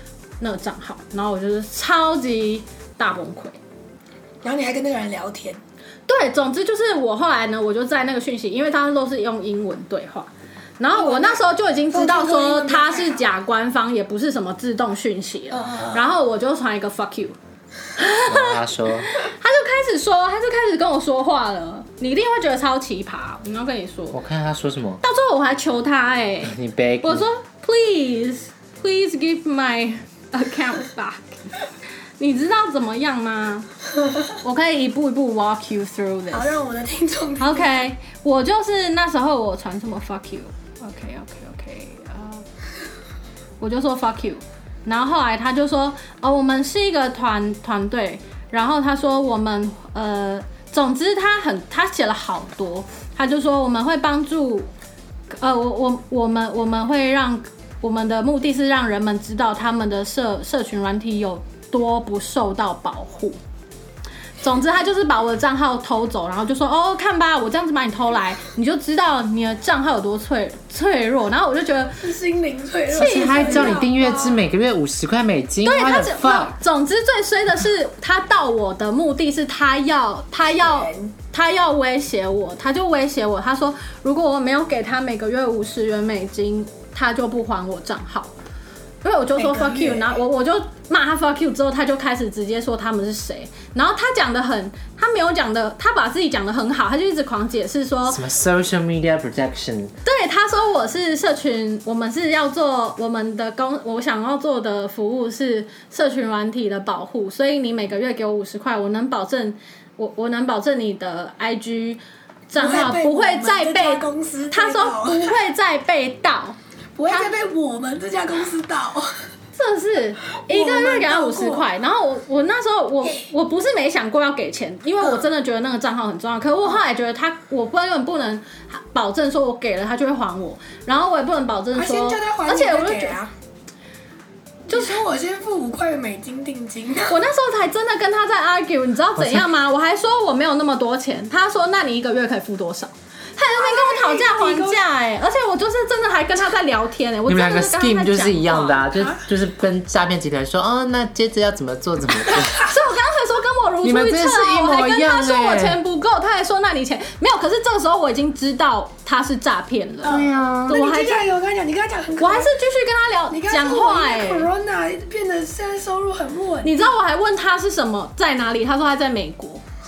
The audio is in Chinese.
那个账号，然后我就是超级大崩溃。然后你还跟那个人聊天，对，总之就是我后来呢，我就在那个讯息，因为他都是用英文对话，然后我那时候就已经知道说他是假官方，也不是什么自动讯息了，然后我就传一个 fuck you，然后他说，他就开始说，他就开始跟我说话了，你一定会觉得超奇葩，我要跟你说，我看他说什么，到最后我还求他哎、你背，嗯我说 please please give my account back，你知道怎么样吗？我可以一步一步 walk you through this 好。让我的听 众 OK，我就是那时候我传什么 fuck you。OK OK OK，呃，我就说 fuck you，然后后来他就说，哦，我们是一个团团队，然后他说我们呃，总之他很他写了好多，他就说我们会帮助，呃，我我我们我们会让我们的目的是让人们知道他们的社社群软体有多不受到保护。总之，他就是把我的账号偷走，然后就说：“哦，看吧，我这样子把你偷来，你就知道你的账号有多脆脆弱。”然后我就觉得，心灵脆弱，而且他还叫你订阅制，每个月五十块美金，对他他只的 fuck，总之最衰的是，他到我的目的是他 要他要钱他要威胁我，他就威胁我，他说如果我没有给他每个月五十元美金，他就不还我账号。因为我就说每个 fuck 月 you，然后我我就骂他 fuck you 之后，他就开始直接说他们是谁，然后他讲的很，他没有讲的，他把自己讲的很好，他就一直狂解释说什么 social media protection，对，他说我是社群，我们是要做我们的工，我想要做的服务是社群软体的保护，所以你每个月给我五十块，我能保证，我我能保证你的 IG 账号不不会会再被我们这被家公司他逮说到不会再被盗，不会再被我们这家公司盗。这真的是一个月给他五十块，然后我我那时候哎我我不是没想过要给钱，因为嗯我真的觉得那个账号很重要。可是我后来觉得他，我不能不能保证说我给了他就会还我，然后我也不能保证啊他先说叫他，还而你且我就再给觉得啊，就说我先付五块美金定金，啊我那时候才真的跟他在 argue，你知道怎样吗？我还说我没有那么多钱，他说那你一个月可以付多少？他还在那边跟我讨价还价哎、而且我就是真的还跟他在聊天哎、我你真们两的个是跟 scheme 他在就是讲一样的话啊，就啊就是跟诈骗集团说，哦，那接着要怎么做怎么 做。所以我刚才说跟我如你们出一真辙是啊，一我还模一跟样他说我欸钱不够，他还说那你钱没有。可是这个时候我已经知道他是诈骗了，对啊那我你还接下来有跟他讲，你跟他讲很可我能，还是继续跟他你聊跟讲他话哎、 ，Corona 变得现在收入很不稳，你知道我还问他是什么在哪里，他说他在美国。